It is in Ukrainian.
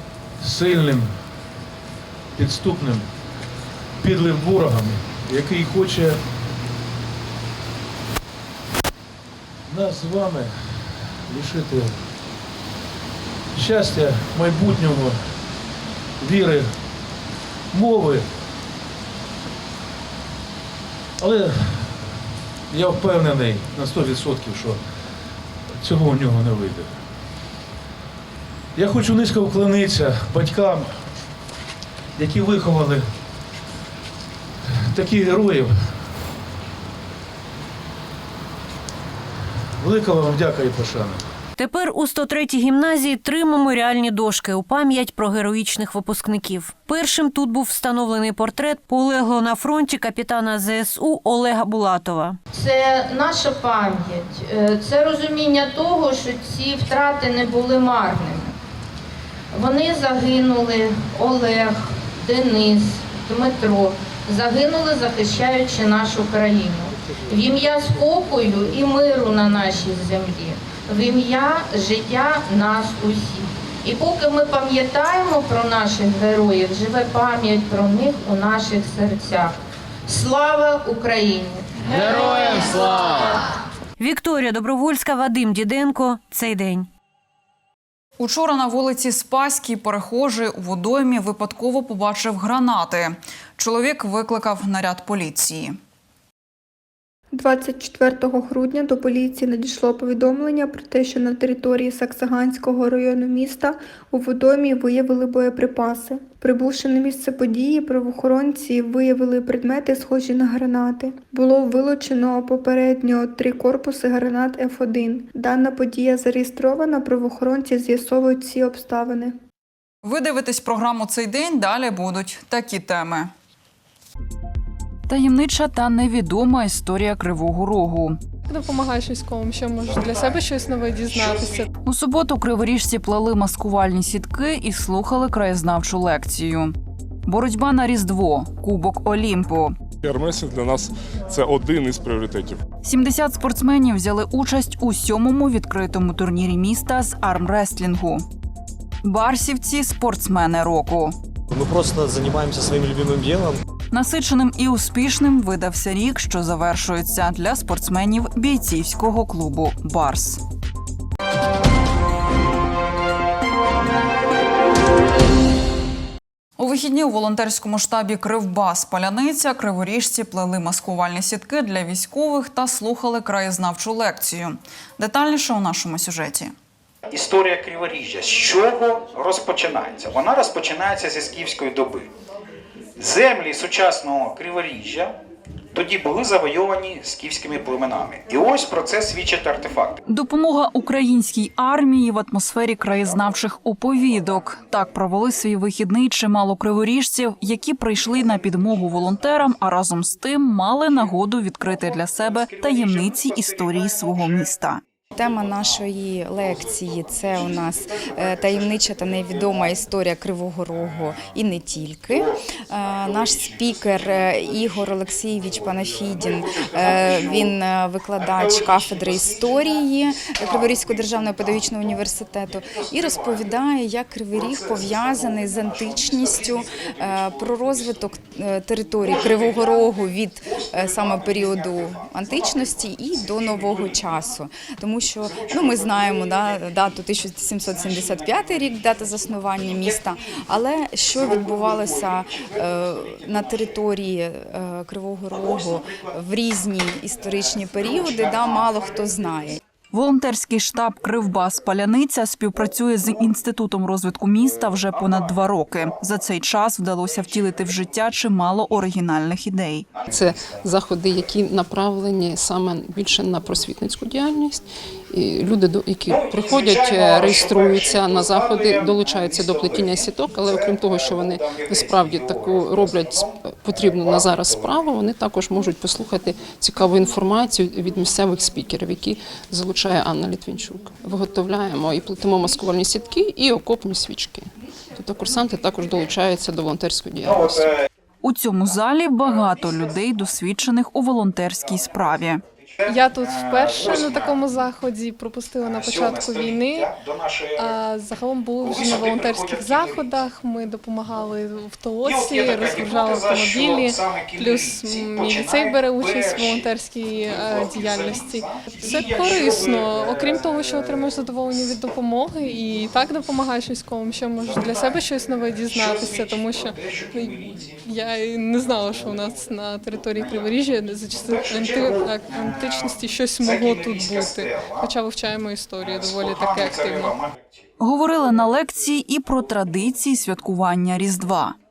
сильним, підступним, підлим ворогом, який хоче нас з вами лишити щастя, майбутнього, віри, мови. Але я впевнений на 100%, що цього у нього не вийде. Я хочу низько вклонитися батькам, які виховали таких героїв. Велика вам вдяка і пошана. Тепер у 103-й гімназії три меморіальні дошки у пам'ять про героїчних випускників. Першим тут був встановлений портрет полеглого на фронті капітана ЗСУ Олега Булатова. Це наша пам'ять, е, це розуміння того, що ці втрати не були марними. Вони загинули, Олег, Денис, Дмитро, загинули, захищаючи нашу країну. В ім'я спокою і миру на нашій землі, в ім'я життя нас усіх. І поки ми пам'ятаємо про наших героїв, живе пам'ять про них у наших серцях. Слава Україні! Героям! Вікторія Добровольська, Вадим Діденко. Цей день. Учора на вулиці Спаській перехожий у водоймі випадково побачив гранати. Чоловік викликав наряд поліції. 24 грудня до поліції надійшло повідомлення про те, що на території Саксаганського району міста у водомі виявили боєприпаси. Прибувши на місце події, правоохоронці виявили предмети, схожі на гранати. Було вилучено попередньо три корпуси гранат F1. Дана подія зареєстрована. Правоохоронці з'ясовують всі обставини. Ви дивитесь програму цей день. Далі будуть такі теми. Таємнича та невідома історія Кривого Рогу. Допомагаєш військовим, що можеш для себе щось нове дізнатися. У суботу криворіжці плели маскувальні сітки і слухали краєзнавчу лекцію. Боротьба на Різдво, Кубок Олімпу. Армресінг для нас це один із пріоритетів. 70 спортсменів взяли участь у сьомому відкритому турнірі міста з армреслінгу. Барсівці спортсмени року. Мы просто занимаемся своим любимым делом. Насиченим і успішним видався рік, що завершується для спортсменів бійцівського клубу Барс. У вихідні у волонтерському штабі Кривбас Паляниця криворіжці плели маскувальні сітки для військових та слухали краєзнавчу лекцію. Детальніше у нашому сюжеті. Історія Криворіжжя з чого розпочинається? Вона розпочинається зі скіфської доби. Землі сучасного Криворіжжя тоді були завойовані скіфськими племенами. І ось про це свідчать артефакти. Допомога українській армії в атмосфері краєзнавчих оповідок. Так провели свій вихідний чимало криворіжців, які прийшли на підмогу волонтерам, а разом з тим мали нагоду відкрити для себе таємниці історії свого міста. Тема нашої лекції це у нас е, таємнича та невідома історія Кривого Рогу і не тільки. Е, Наш спікер е, Ігор Олексійович Панафідін, він викладач кафедри історії Криворізького державного педагогічного університету і розповідає, як Кривий Ріг пов'язаний з античністю, про розвиток території Кривого Рогу від саме періоду античності і до нового часу. Тому що ну, ми знаємо да, дату 1775 рік, дата заснування міста, але що відбувалося е, на території е, Кривого Рогу в різні історичні періоди, да, мало хто знає. Волонтерський штаб Кривбас Паляниця співпрацює з інститутом розвитку міста вже понад два роки. За цей час вдалося втілити в життя чимало оригінальних ідей. Це заходи, які направлені саме більше на просвітницьку діяльність. І люди, які приходять, е, реєструються на заходи, долучаються до плетіння сіток, але окрім того, що вони насправді таку роблять потрібну на зараз справу, вони також можуть послухати цікаву інформацію від місцевих спікерів, які залучає Анна Літвінчук. Виготовляємо і плетемо маскувальні сітки, і окопні свічки. Тобто курсанти також долучаються до волонтерської діяльності. У цьому залі багато людей, досвідчених у волонтерській справі. Я тут вперше на такому заході пропустила на початку війни. А загалом були вже на волонтерських заходах. Ми допомагали в Толоці, розгружали автомобілі. Плюс мій ліцей бере участь в волонтерській е, діяльності. Це корисно. Окрім того, що отримуєш задоволення від допомоги, і так допомагаєш військовим, ще можеш для себе щось нове дізнатися, тому що я не знала, що у нас на території Криворіжжя за часи анти- античності щось могло тут бути. Хоча вивчаємо історію доволі таки активно. Говорили на лекції і про традиції святкування Різдва.